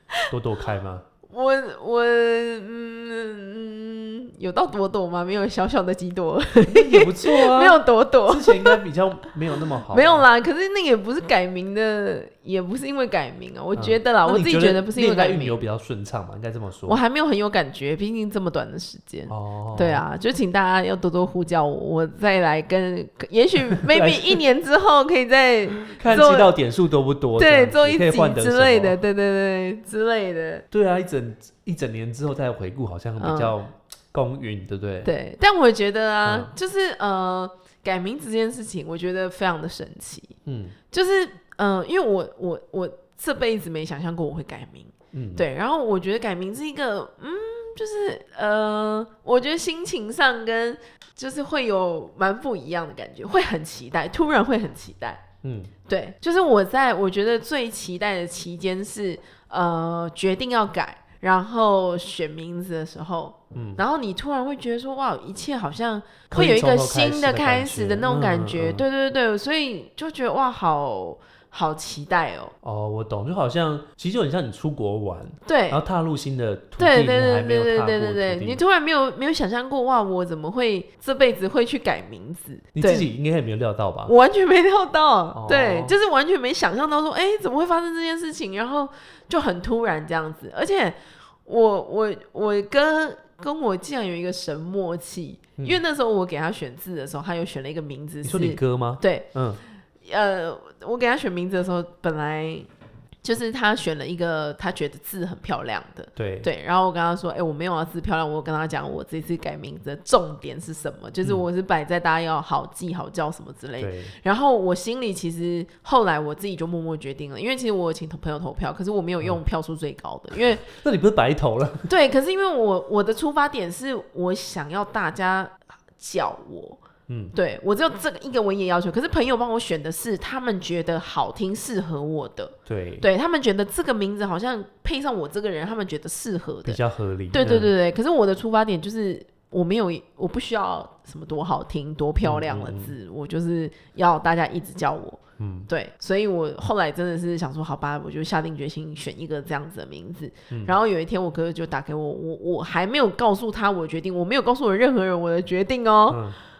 多躲开 吗？我我嗯嗯，有到朵朵吗？没有，小小的几朵，那也不错啊， 没有朵朵。之前应该比较没有那么好啊，没有啦，可是那个也不是改名的，也不是因为改名啊，我嗯觉得啦，那我你自己觉觉得不是因为恋爱改运流名，比较顺畅嘛，应该这么我说。还没有很有感觉，毕竟这么短的时间。哦， 对，啊，就请大家要多多呼叫我，我再来跟， 也许来 maybe 一年之后可以再看知做道点数多不多，这对样子做一可以集换得什之类么的，对对对之类的，对啊，一整一整年之后再回顾，好像比较公允，对不对？，嗯嗯对。但我觉得啊，就是呃，改名字这件事情，我觉得非常的神奇，嗯就是嗯、呃因为我我我这辈子没想象过我会改名。嗯，对，然后我觉得改名是一个，嗯，就是呃，我觉得心情上跟就是会有蛮不一样的感觉，会很期待，突然会很期待。嗯对，就是我在我觉得最期待的期间是呃决定要改，然后选名字的时候，嗯，然后你突然会觉得说哇，一切好像可会以有一从个头开新始的的开感始觉的那种嗯感嗯觉，嗯对对对，所以就觉得哇，好好期待哦，哦，我懂，就好像其实就很像你出国玩，对然，后踏入新的土地，对对你对还没有对对踏对过对对，土地你突然没有没有想象过哇，我怎么会这辈子会去改名字？你对自，己应该也没有料到吧？我完全没料到，哦对，就是完全没想象到说，哎、怎么会发生这件事情？然后就很突然这样子，而且我我我跟跟我竟然有一个神默契，嗯因为那时候我给他选字的时候，他有选了一个名字你是说你哥吗？对，嗯，呃，我给他选名字的时候，本来就是他选了一个他觉得字很漂亮的。对，对，然后我跟他说，哎、我没有要自漂亮，我跟他讲我这次改名字的重点是什么，就是嗯我是摆在大家要好记好叫什么之类的。对，然后我心里其实后来我自己就默默决定了，因为其实我有请朋友投票，可是我没有嗯用票数最高的，因为那你不是白头了？ 对，可是因为我我的出发点是我想要大家叫我，嗯，对我只有这个一个唯一的要求，可是朋友帮我选的是他们觉得好听适合我的，对，对他们觉得这个名字好像配上我这个人，他们觉得适合比的。较合理。对对嗯，对对，可是我的出发点就是我没有，我不需要什么多好听、多漂亮的嗯嗯嗯字，我就是要大家一直叫我。嗯，对，所以我后来真的是想说，好吧，我就下定决心选一个这样子的名字。嗯然后有一天，我哥哥就打给我，我我还没有告诉他我的决定，我没有告诉我任何人我的决定哦。嗯